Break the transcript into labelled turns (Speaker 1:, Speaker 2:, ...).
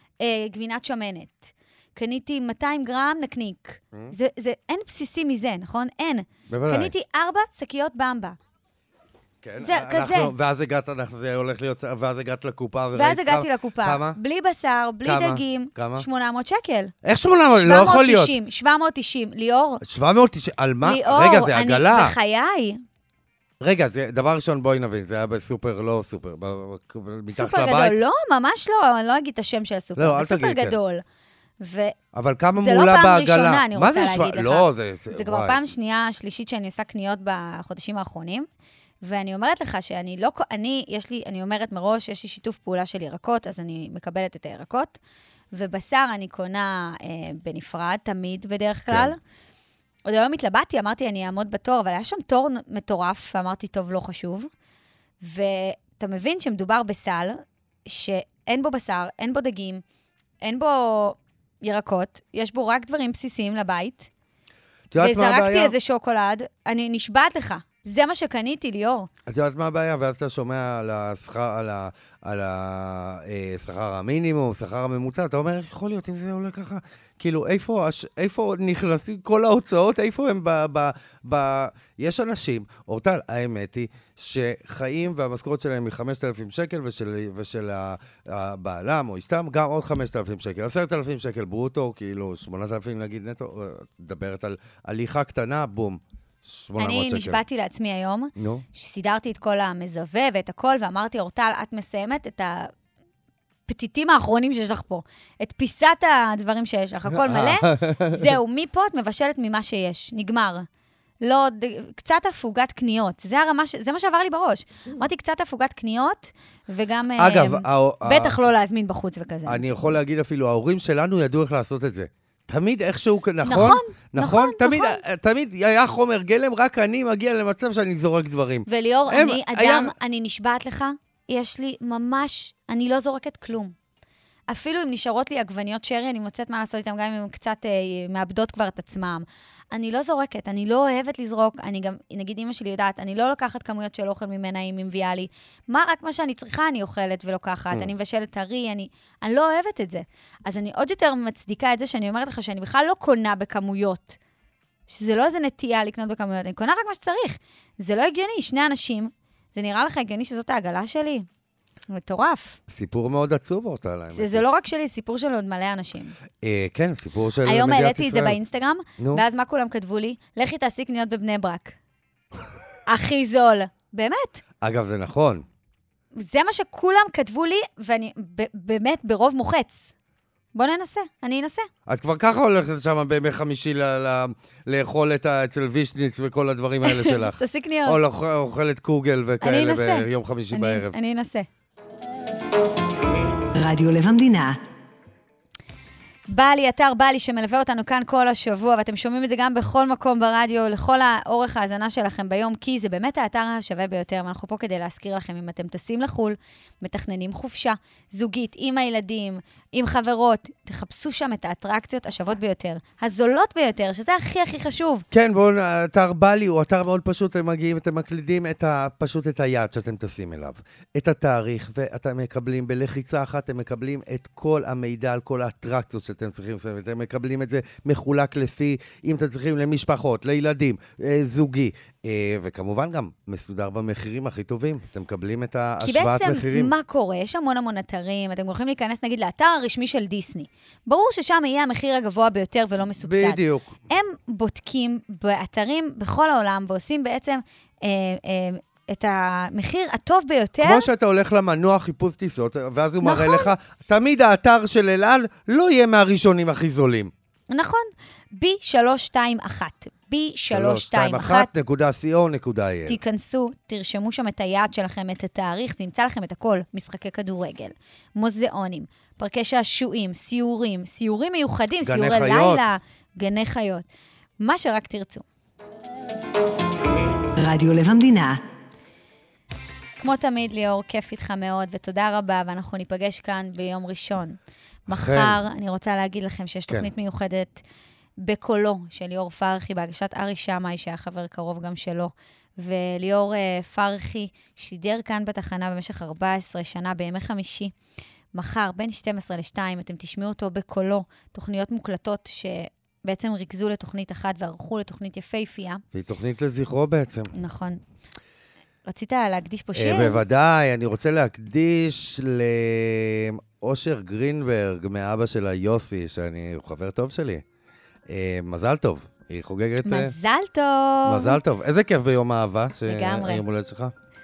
Speaker 1: אה, גבינת שמנת. קניתי 200 גרם נקניק. זה, זה, אין בסיסי מזה, נכון? אין.
Speaker 2: בוודאי.
Speaker 1: קניתי ארבע שקיות במבה.
Speaker 2: כן,
Speaker 1: זה
Speaker 2: אנחנו-
Speaker 1: כזה.
Speaker 2: ואז הגעת, אנחנו- זה הולך להיות, ואז הגעת לקופה וראית
Speaker 1: ואז הגעתי
Speaker 2: כמה-
Speaker 1: לקופה.
Speaker 2: כמה?
Speaker 1: בלי בשר, בלי
Speaker 2: כמה?
Speaker 1: דגים.
Speaker 2: כמה?
Speaker 1: 800 שקל.
Speaker 2: איך 800? לא יכול להיות.
Speaker 1: 790, 790. ליאור,
Speaker 2: 790, על מה?
Speaker 1: ליאור,
Speaker 2: רגע, זה
Speaker 1: אני-
Speaker 2: עגלה.
Speaker 1: בחיי.
Speaker 2: רגע, זה, דבר ראשון, בואי נבין, זה היה בסופר, לא סופר, מתחת
Speaker 1: סופר
Speaker 2: לבית.
Speaker 1: גדול. לא, ממש לא, אני לא אגיד את השם של הסופר.
Speaker 2: לא, אל
Speaker 1: זה סופר
Speaker 2: תגידי, כן.
Speaker 1: ו...
Speaker 2: אבל כמה
Speaker 1: זה לא
Speaker 2: מעולה
Speaker 1: פעם
Speaker 2: בעגלה.
Speaker 1: ראשונה, אני רוצה
Speaker 2: זה
Speaker 1: להגיד לך.
Speaker 2: לא, זה...
Speaker 1: זה כבר
Speaker 2: וואי.
Speaker 1: פעם שנייה, שלישית שאני עושה קניות בחודשים האחרונים, ואני אומרת לך שאני לא... אני, יש לי, אני אומרת מראש, יש לי שיתוף פעולה של ירקות, אז אני מקבלת את הירקות, ובשר אני קונה אה, בנפרד, תמיד בדרך כלל. עוד היום התלבטתי, אמרתי, אני אעמוד בתור, אבל היה שם תור מטורף, ואמרתי, טוב, לא חשוב. ואתה מבין שמדובר בסל שאין בו בשר, אין בו דגים, אין בו ירקות, יש בו רק דברים בסיסיים לבית.
Speaker 2: את יודעת מה
Speaker 1: וזרקתי
Speaker 2: הבעיה?
Speaker 1: איזה שוקולד, אני נשבעת לך. זה מה שקניתי, ליאור.
Speaker 2: את יודעת מה הבעיה? ואז אתה שומע על השכר, על ה- על ה- אה, המינימום, שכר הממוצע, אתה אומר, איך יכול להיות אם זה עולה ככה? כאילו, איפה, איפה נכנסים כל ההוצאות? איפה הם ב... ב, ב יש אנשים, אורטל, האמת היא, שחיים והמשכורת שלהם היא 5,000 שקל, ושל, ושל הבעלם או אשתם גם עוד 5,000 שקל. 10,000 שקל ברוטו, כאילו 8,000 נגיד נטו, אה, את מדברת על הליכה קטנה, בום, 800
Speaker 1: אני. נשבעתי לעצמי היום,
Speaker 2: נו.
Speaker 1: שסידרתי את כל המזווה ואת הכל, ואמרתי, אורטל, את מסיימת את הפתיתים האחרונים שיש לך פה. את פיסת הדברים שיש לך, הכל מלא. זהו, מפה את מבשלת ממה שיש, נגמר. לא, ד... קצת הפוגת קניות. זה הרמה, ש... זה מה שעבר לי בראש. אמרתי, קצת הפוגת קניות, וגם...
Speaker 2: אגב,
Speaker 1: אה,
Speaker 2: ה-
Speaker 1: בטח לא להזמין בחוץ וכזה.
Speaker 2: אני יכול להגיד אפילו, ההורים שלנו ידעו איך לעשות את זה. תמיד איכשהו, נכון?
Speaker 1: נכון, נכון,
Speaker 2: תמיד,
Speaker 1: נכון.
Speaker 2: תמיד היה חומר גלם, רק אני מגיע למצב שאני זורק דברים.
Speaker 1: וליאור,
Speaker 2: הם-
Speaker 1: אני
Speaker 2: היה-
Speaker 1: אדם, אני נשבעת לך, יש לי ממש, אני לא זורקת כלום. אפילו אם נשארות לי עגבניות שרי, אני מוצאת מה לעשות איתן, גם אם הן קצת אה, מאבדות כבר את עצמם. אני לא זורקת, אני לא אוהבת לזרוק, אני גם, נגיד אימא שלי יודעת, אני לא לוקחת כמויות של אוכל ממנה אם היא מביאה לי. מה, רק מה שאני צריכה אני אוכלת ולוקחת,
Speaker 2: Mm.
Speaker 1: אני מבשלת טרי, אני, אני לא אוהבת את זה. אז אני עוד יותר מצדיקה את זה שאני אומרת לך שאני בכלל לא קונה בכמויות. שזה לא איזה נטייה לקנות בכמויות, אני קונה רק מה שצריך. זה לא הגיוני, שני אנשים, זה נראה לך הגיוני שזאת העגלה שלי? מטורף.
Speaker 2: סיפור מאוד עצוב, אורטל, האמת.
Speaker 1: זה, זה לא רק שלי, סיפור של עוד מלא אנשים.
Speaker 2: אה, כן, סיפור של מדינת
Speaker 1: היום
Speaker 2: ישראל.
Speaker 1: העליתי את זה באינסטגרם,
Speaker 2: נו.
Speaker 1: ואז מה כולם כתבו לי? לכי תעשי קניות בבני ברק. הכי זול. באמת.
Speaker 2: אגב, זה נכון.
Speaker 1: זה מה שכולם כתבו לי, ואני באמת ברוב מוחץ. בוא ננסה, אני אנסה.
Speaker 2: את כבר ככה הולכת שם בימי חמישי ל- ל- לאכול את ה- אצל וישניץ וכל הדברים האלה שלך.
Speaker 1: תעשי קניות.
Speaker 2: או אוכלת קוגל וכאלה. ביום חמישי בערב.
Speaker 1: אני אנסה.
Speaker 3: רדיו לב המדינה.
Speaker 1: בלי, אתר בלי, שמלווה אותנו כאן כל השבוע, ואתם שומעים את זה גם בכל מקום ברדיו, לכל האורך ההאזנה שלכם ביום, כי זה באמת האתר השווה ביותר, ואנחנו פה כדי להזכיר לכם, אם אתם טסים לחו"ל, מתכננים חופשה זוגית, עם הילדים, עם חברות, תחפשו שם את האטרקציות השוות ביותר, הזולות ביותר, שזה הכי הכי חשוב.
Speaker 2: כן, בואו, אתר בלי הוא אתר מאוד פשוט, אתם מגיעים, אתם מקלידים את ה, פשוט את היעד שאתם טסים אליו, את התאריך, ואתם מקבלים, בלחיצה אחת אתם מקבלים את כל המידע על כל האטרקציות שאתם צריכים לסיים, אתם מקבלים את זה מחולק לפי, אם אתם צריכים למשפחות, לילדים, אה, זוגי, אה, וכמובן גם מסודר במחירים הכי טובים, אתם מקבלים את
Speaker 1: כי
Speaker 2: ההשוואת
Speaker 1: בעצם,
Speaker 2: מחירים.
Speaker 1: מה קורה? יש המון המון אתרים, אתם יכולים להיכנס נגיד לאתר הרשמי של דיסני. ברור ששם יהיה המחיר הגבוה ביותר ולא מסובסד.
Speaker 2: בדיוק.
Speaker 1: הם בודקים באתרים בכל העולם ועושים בעצם אה, אה, את המחיר הטוב ביותר.
Speaker 2: כמו שאתה הולך למנוע חיפוש טיסות, ואז הוא מראה
Speaker 1: נכון.
Speaker 2: לך, תמיד האתר של אל על לא יהיה מהראשונים הכי זולים.
Speaker 1: נכון, B321. B321.
Speaker 2: .co.il
Speaker 1: תיכנסו, תרשמו שם את היעד שלכם, את התאריך, זה ימצא לכם את הכל. משחקי כדורגל, מוזיאונים, פארקי שעשועים, סיורים, סיורים מיוחדים,
Speaker 2: גני
Speaker 1: סיורי
Speaker 2: חיות.
Speaker 1: לילה, גני חיות. מה שרק תרצו.
Speaker 3: רדיו לב המדינה.
Speaker 1: כמו תמיד, ליאור, כיף איתך מאוד, ותודה רבה, ואנחנו ניפגש כאן ביום ראשון. מחר, אני רוצה להגיד לכם שיש
Speaker 2: כן.
Speaker 1: תוכנית מיוחדת בקולו של ליאור פרחי, בהגשת ארי שמאי, שהיה חבר קרוב גם שלו. וליאור אה, פרחי שידר כאן בתחנה במשך 14 שנה, בימי חמישי. מחר, בין 12 ל-2, אתם תשמעו אותו בקולו, תוכניות מוקלטות שבעצם ריכזו לתוכנית אחת וערכו לתוכנית יפהפייה.
Speaker 2: והיא תוכנית לזכרו בעצם.
Speaker 1: נכון. רצית להקדיש פה שיר?
Speaker 2: אה, בוודאי, אני רוצה להקדיש לאושר גרינברג, מאבא שלה יוסי, שאני, הוא חבר טוב שלי. אה, מזל טוב, היא חוגגת... אה,
Speaker 1: מזל טוב.
Speaker 2: מזל טוב. איזה כיף ביום האהבה. שהיום הולדת שלך.